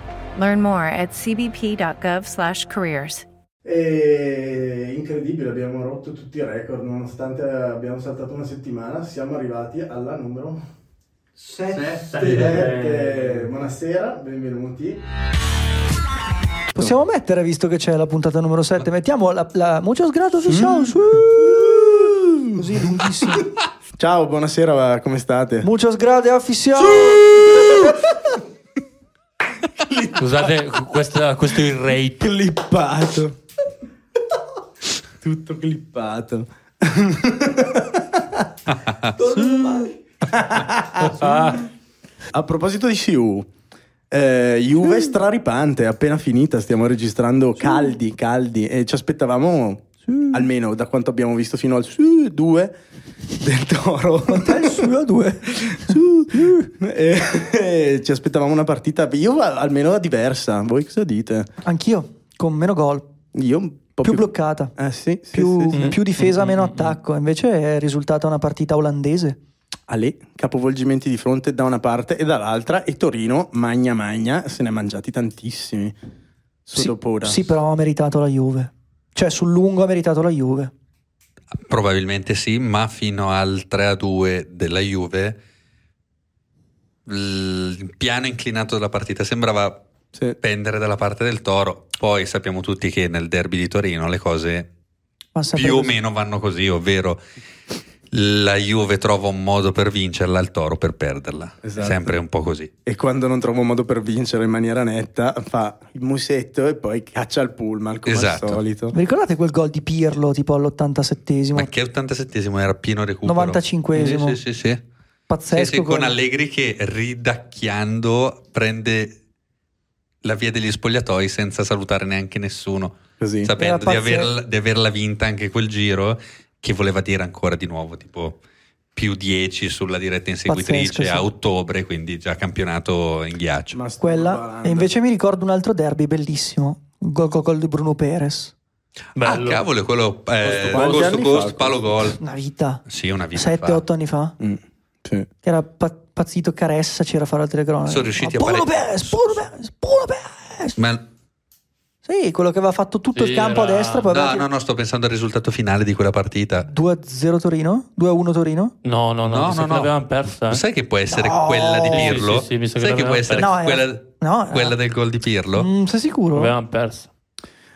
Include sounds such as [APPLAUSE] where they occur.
Learn more at cbp.gov/careers. E incredibile, abbiamo rotto tutti i record, nonostante abbiamo saltato una settimana, siamo arrivati alla numero Eh. 7. Buonasera, benvenuti. Certo. Possiamo mettere, visto che c'è la puntata numero 7, mettiamo la, la Muchos Mm. Gratos di Show. Così [LAUGHS] lunghissimo. Ciao, buonasera, come state? Muchos Gratos Official. Scusate questa- questo è il rate. Clippato. [LAUGHS] Tutto clippato. A proposito di CU, eh, Juve straripante, appena finita, stiamo registrando caldi, caldi e ci aspettavamo almeno da quanto abbiamo visto fino al su 2 del Toro. Quant'è il suo 2? E- e ci aspettavamo una partita, io almeno diversa, voi cosa dite? Anch'io, con meno gol, Io un po' più, più, bloccata, Eh sì, sì, più, Mm. sì, Mm, sì. più difesa, meno attacco. Invece è risultata una partita olandese. Ale, capovolgimenti di fronte da una parte e dall'altra e Torino, magna magna, se ne è mangiati tantissimi. Solo sì, paura. sì, però ha meritato la Juve. Cioè, sul lungo ha meritato la Juve. Probabilmente sì, ma fino al 3-2 della Juve il piano inclinato della partita sembrava Sì. pendere dalla parte del Toro. Poi sappiamo tutti che nel derby di Torino le cose Ma sempre più o così. meno vanno così, ovvero la Juve trova un modo per vincerla, il Toro per perderla. Esatto. Sempre un po' così. E quando non trovo modo per vincere in maniera netta, fa il musetto e poi caccia il pullman come Esatto. al solito. Vi ricordate quel gol di Pirlo, tipo all'87esimo? Ma che 87esimo era pieno recupero. 95esimo. Sì, sì, sì. sì. Pazzesco. Sì, sì, con quello. Allegri che ridacchiando prende la via degli spogliatoi senza salutare neanche nessuno, Così. Era sapendo di, pazzesco. averla, di averla vinta anche quel giro, che voleva dire ancora di nuovo tipo più 10 sulla diretta inseguitrice Pazzesco, sì. a ottobre, quindi già campionato in ghiaccio. Ma sto Quella. barando. E invece mi ricordo un altro derby bellissimo. Gol, gol, gol di Bruno Perez. Ah, cavolo, quello eh, Costo quanti costo anni costo, fa? palo gol. Una vita. Sì, una vita. fa. 7-8 anni fa. Mm, sì. Che era pa- pazzito Caressa, c'era a fare la telecronaca. Sono riusciti Ma a Bruno pare- Perez, Bruno Perez, Bruno Perez. Ma Sì, quello che aveva fatto tutto Sì, il campo era- a destra. Poi no, aveva no, no, sto pensando al risultato finale di quella partita. 2-0 Torino? 2-1 Torino? No, no, no, No, mi sa no, che no. l'avevamo persa. eh. Sai che può essere No. quella di Sì, sì, Pirlo? sì, sì, mi sa che Sai che l'avevamo può essere persa. No, era- quella, no, era- quella del gol di Pirlo? Mm, sei sicuro? L'avevamo persa.